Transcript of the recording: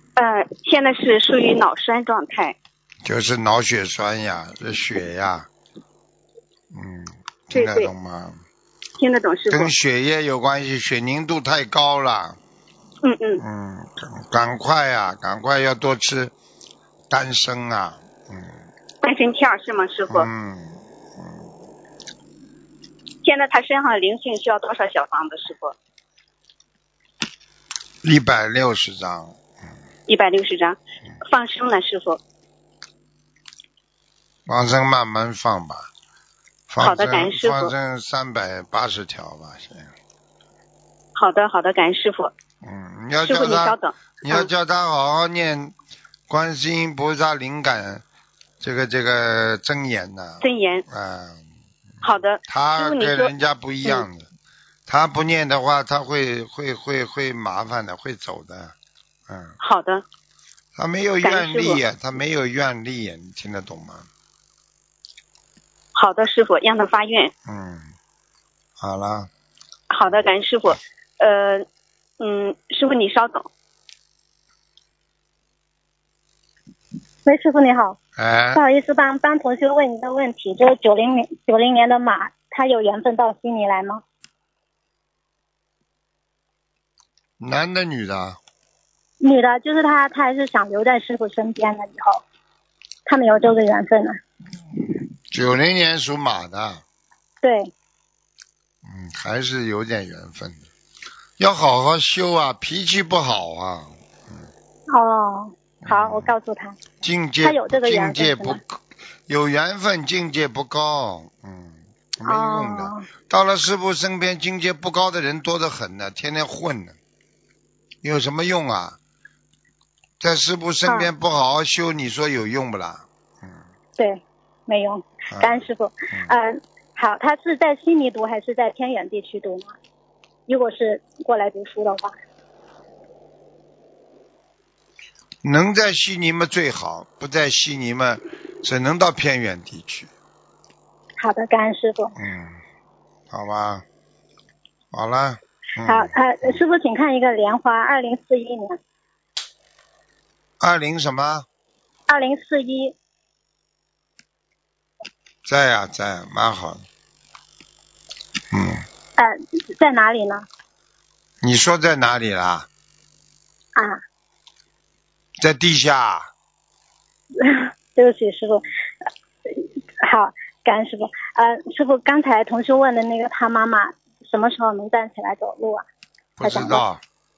呃，现在是属于脑栓状态，就是脑血栓呀，这血呀，嗯，听对得对懂吗？听得懂师傅？跟血液有关系，血凝度太高了，嗯嗯，嗯，赶赶快啊，赶快要多吃丹参啊，嗯丹参片儿是吗，师傅？嗯，现在他身上灵性需要多少小房子，师傅？一百六十张，一百六十张，放生呢，师傅？放生慢慢放吧，放好的生感恩师傅放生三百八十条吧，先，好的好的，感恩师傅，嗯，你要师叫傅他。您稍等，你要嗯叫他好好念观世音菩萨灵感这个这个真言呐、真言，啊，好的，他师傅你跟说人家不一样的，他不念的话，他会会会会麻烦的，会走的，嗯，好的。他没有感愿恩师力呀、他没有愿力呀、你听得懂吗？好的，师傅，让他发愿。嗯，好了，好的，感恩师傅。呃，嗯，师傅你稍等。喂，师傅你好，哎不，好意思帮帮同学问一个问题，就是九零年九零年的马，他有缘分到悉尼来吗？男的女的啊，女的，就是她，她还是想留在师傅身边的，以后他们有这个缘分呢。九零年属马的，啊对，嗯，还是有点缘分的，要好好修啊，脾气不好啊。哦，好，嗯我告诉他，境界他有这个境缘分界是不吗有缘分，境界不高，嗯，没用的。哦，到了师傅身边，境界不高的人多得很呢，天天混呢，有什么用啊？在师傅身嗯边不好好修，你说有用不啦？对，没用，啊感恩师傅。嗯、好，他是在悉尼读还是在偏远地区读呢？如果是过来读书的话，能在悉尼嘛最好，不在悉尼嘛，只能到偏远地区。好的，感恩师傅。嗯，好吧，好了。嗯、好，呃，师傅请看一个莲花，二零四一年，二零什么？二零四一。在呀、在呀、蛮好的。嗯。呃，在哪里呢？你说在哪里啦？啊，在地下。 对不起，师傅。呃好，感恩师傅。呃，师傅，刚才同事问的那个他妈妈什么时候能站起来走路啊？不知道